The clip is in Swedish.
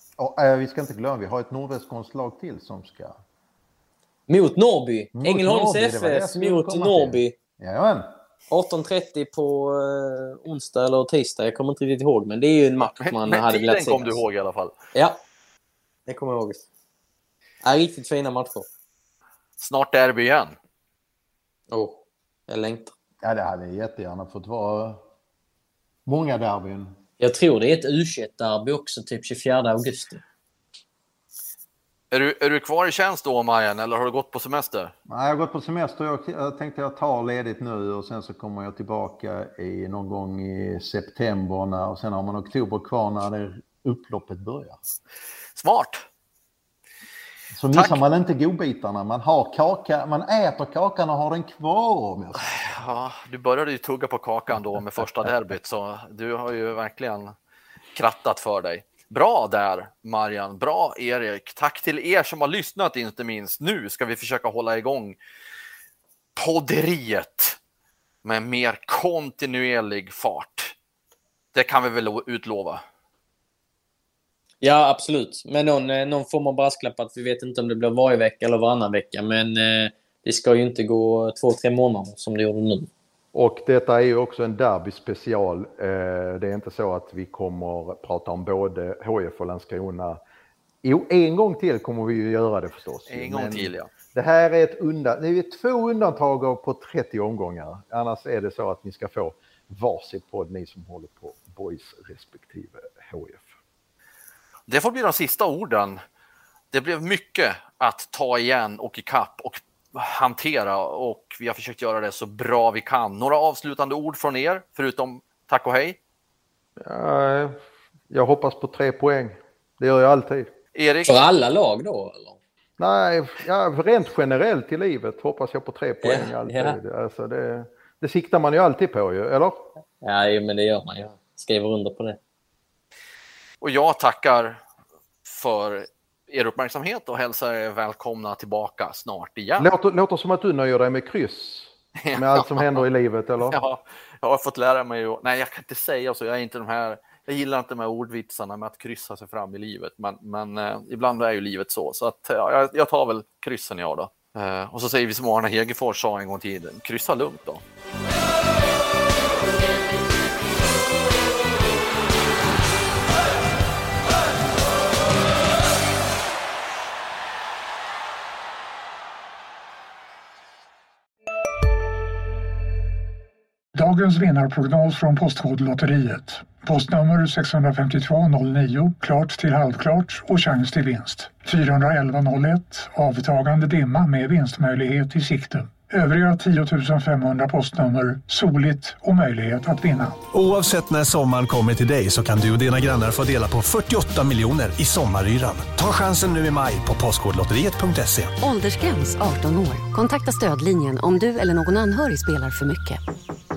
Och, äh, vi ska inte glömma, vi har ett nordvästskånskt lag till som ska... Mot Norrby! Mot Ängelholms FF mot Norrby. Jajamän. 18.30 på eh, onsdag eller tisdag. Jag kommer inte riktigt ihåg, men det är ju en match man men, hade velat se. kom du ihåg i alla fall. Ja, det kommer jag ihåg. Ja, riktigt fina matcher. Snart derby igen. Oh, jag längtar. Ja, det hade jättegärna fått vara många derbyn. Jag tror det är ett u derby också, typ 24 augusti. Är du, är du kvar i tjänst då, Majen, eller har du gått på semester? Nej, jag har gått på semester. Jag, jag tänkte jag tar ledigt nu och sen så kommer jag tillbaka i någon gång i september när, och sen har man oktober kvar när det upploppet börjar. Smart! Så missar Tack. man inte godbitarna. Man, har kaka, man äter kakan och har den kvar. Ja, du började ju tugga på kakan då med första derbyt, så du har ju verkligen krattat för dig. Bra där, Marian. Bra, Erik. Tack till er som har lyssnat, inte minst. Nu ska vi försöka hålla igång podderiet med mer kontinuerlig fart. Det kan vi väl utlova? Ja, absolut. Med någon, eh, någon form av brasklapp att vi vet inte om det blir varje vecka eller varannan vecka. Men eh, det ska ju inte gå två, tre månader som det gjorde nu. Och detta är ju också en derby special. Eh, det är inte så att vi kommer prata om både HIF och Landskrona. Jo, en gång till kommer vi ju göra det förstås. En gång Men till, ja. Det här är, ett undan, det är två undantag på 30 omgångar. Annars är det så att ni ska få varsin podd, ni som håller på Boys respektive HIF. Det får bli de sista orden. Det blev mycket att ta igen och ikapp och hantera och vi har försökt göra det så bra vi kan. Några avslutande ord från er, förutom tack och hej? Ja, jag hoppas på tre poäng. Det gör jag alltid. Erik? För alla lag då? Eller? Nej, ja, rent generellt i livet hoppas jag på tre poäng Ja, alltid. ja. Alltså det, det siktar man ju alltid på ju, eller? Ja, men det gör man ju. Skriver under på det. Och jag tackar för er uppmärksamhet och hälsar er välkomna tillbaka snart igen. Låter, låter som att du nöjer dig med kryss med allt som händer i livet, eller? Ja, jag har fått lära mig att, nej jag kan inte säga så, jag är inte de här, jag gillar inte de här ordvitsarna med att kryssa sig fram i livet, men, men eh, ibland är ju livet så, så att ja, jag, tar väl kryssen jag då. Eh, och så säger vi som Arne Hegerfors sa en gång i tiden, kryssa lugnt då. Dagens vinnarprognos från Postkodlotteriet. Postnummer 65209, klart till halvklart och chans till vinst. 41101, avtagande dimma med vinstmöjlighet i sikte. Övriga 10 500 postnummer, soligt och möjlighet att vinna. Oavsett när sommaren kommer till dig så kan du och dina grannar få dela på 48 miljoner i sommaryran. Ta chansen nu i maj på Postkodlotteriet.se. Åldersgräns 18 år. Kontakta stödlinjen om du eller någon anhörig spelar för mycket.